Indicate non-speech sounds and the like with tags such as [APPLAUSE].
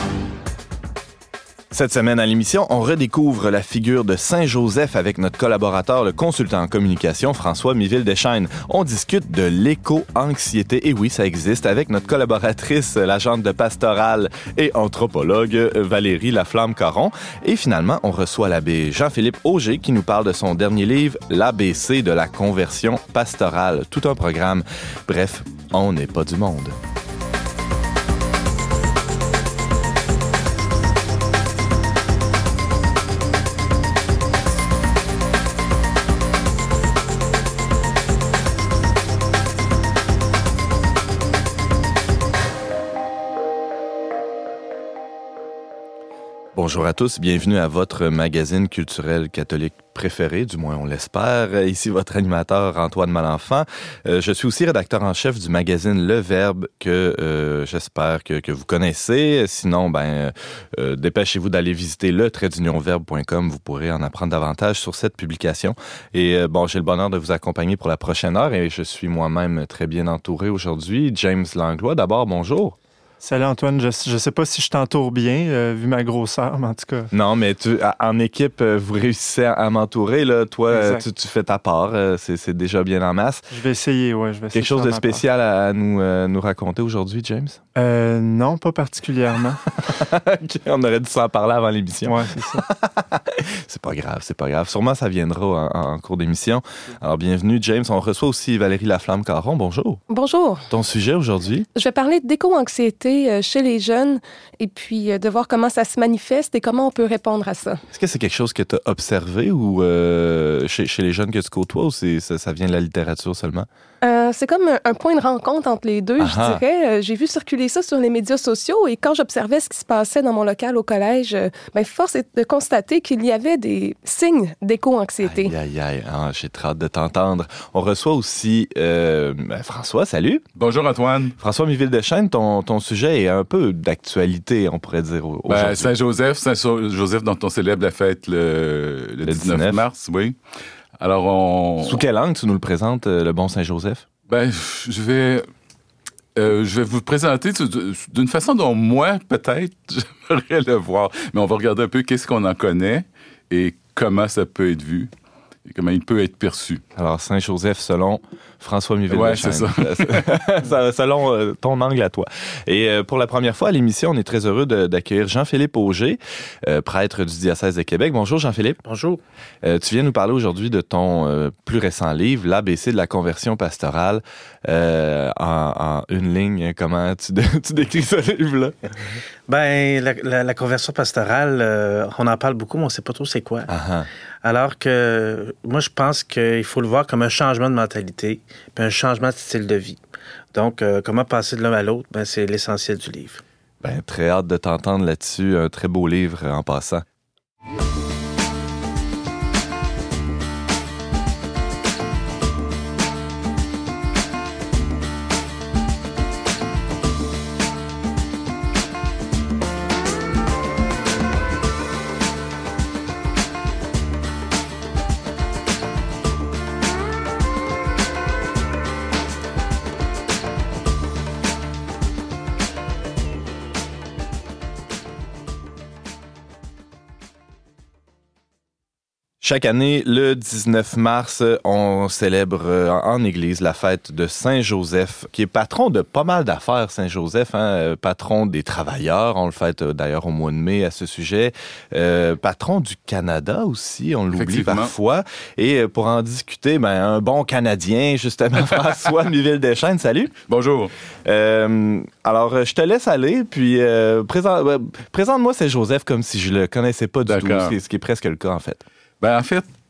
Cette semaine à l'émission, on redécouvre la figure de Saint-Joseph avec notre collaborateur, le consultant en communication François Miville-Deschaines. On discute de l'éco-anxiété, et oui, ça existe, avec notre collaboratrice, l'agente de pastorale et anthropologue Valérie Laflamme-Caron. Et finalement, on reçoit l'abbé Jean-Philippe Auger qui nous parle de son dernier livre, L'ABC de la conversion pastorale. Tout un programme. Bref, on n'est pas du monde. Bonjour à tous, bienvenue à votre magazine culturel catholique préféré, du moins on l'espère. Ici votre animateur Antoine Malenfant. Euh, je suis aussi rédacteur en chef du magazine Le Verbe que euh, j'espère que, vous connaissez. Sinon, ben euh, dépêchez-vous d'aller visiter le verbe.com. Vous pourrez en apprendre davantage sur cette publication. Et bon, j'ai le bonheur de vous accompagner pour la prochaine heure et je suis moi-même très bien entouré aujourd'hui. James Langlois, d'abord, bonjour. Salut Antoine, je ne sais pas si je t'entoure bien, euh, vu ma grosseur, mais en tout cas. Non, mais tu, en équipe, euh, vous réussissez à m'entourer. Là. Toi, euh, tu, tu, fais ta part. C'est déjà bien en masse. Je vais essayer, oui. Je vais Quelque chose de spécial à, nous, nous raconter aujourd'hui, James? non, pas particulièrement. [LAUGHS] on aurait dû s'en parler avant l'émission. Oui, c'est ça. [LAUGHS] c'est pas grave, c'est pas grave. Sûrement, ça viendra en, en cours d'émission. Alors, bienvenue, James. On reçoit aussi Valérie Laflamme-Caron. Bonjour. Bonjour. Ton sujet aujourd'hui? Je vais parler d'éco-anxiété euh, chez les jeunes et puis euh, de voir comment ça se manifeste et comment on peut répondre à ça. Est-ce que c'est quelque chose que tu as observé ou euh, chez, les jeunes que tu côtoies ou ça vient de la littérature seulement? Euh, c'est comme un, point de rencontre entre les deux, je dirais. Euh, j'ai vu circuler ça sur les médias sociaux et quand j'observais ce qui se passait dans mon local au collège, euh, ben, force est de constater qu'il y avait des signes d'éco-anxiété. Aïe, aïe, aïe. Ah, j'ai très hâte de t'entendre. On reçoit aussi ben, François, salut. Bonjour Antoine. François Miville-Deschênes, ton, ton sujet est un peu d'actualité, on pourrait dire. Ben, Saint-Joseph, Saint-Joseph dont on célèbre la fête le, 19 mars, oui. Alors, on... Sous quel angle tu nous le présentes, euh, le bon Saint-Joseph? Ben, je vais... Euh, je vais vous présenter d'une façon dont moi, peut-être, [LAUGHS] j'aimerais le voir. Mais on va regarder un peu qu'est-ce qu'on en connaît et comment ça peut être vu comment il peut être perçu. Alors, Saint-Joseph, selon François Miville. Ouais, c'est [LAUGHS] ça. selon euh, ton angle à toi. Et euh, pour la première fois à l'émission, on est très heureux d'accueillir Jean-Philippe Auger, euh, prêtre du diocèse de Québec. Bonjour, Jean-Philippe. Bonjour. tu viens nous parler aujourd'hui de ton plus récent livre, l'ABC de la conversion pastorale, en, en, une ligne. Comment tu, [LAUGHS] tu décris ce livre-là? [LAUGHS] Ben, la, la, conversion pastorale, on en parle beaucoup, mais on ne sait pas trop c'est quoi. Ah, ah. Alors que moi, je pense qu'il faut le voir comme un changement de mentalité, puis un changement de style de vie. Donc, euh, comment passer de l'un à l'autre, ben, c'est l'essentiel du livre. Ben, très hâte de t'entendre là-dessus. Un très beau livre en passant. Chaque année, le 19 mars, on célèbre euh, en Église la fête de Saint Joseph, qui est patron de pas mal d'affaires. Saint Joseph, hein, euh, patron des travailleurs. On le fête euh, d'ailleurs au mois de mai à ce sujet. Euh, patron du Canada aussi, on l'oublie parfois. Et pour en discuter, ben, un bon Canadien, justement, [LAUGHS] François Miville Deschênes. Salut. Bonjour. Euh, alors, je te laisse aller, puis présente, présente-moi Saint Joseph comme si je le connaissais pas du tout, ce qui est presque le cas en fait. Ben, en fait,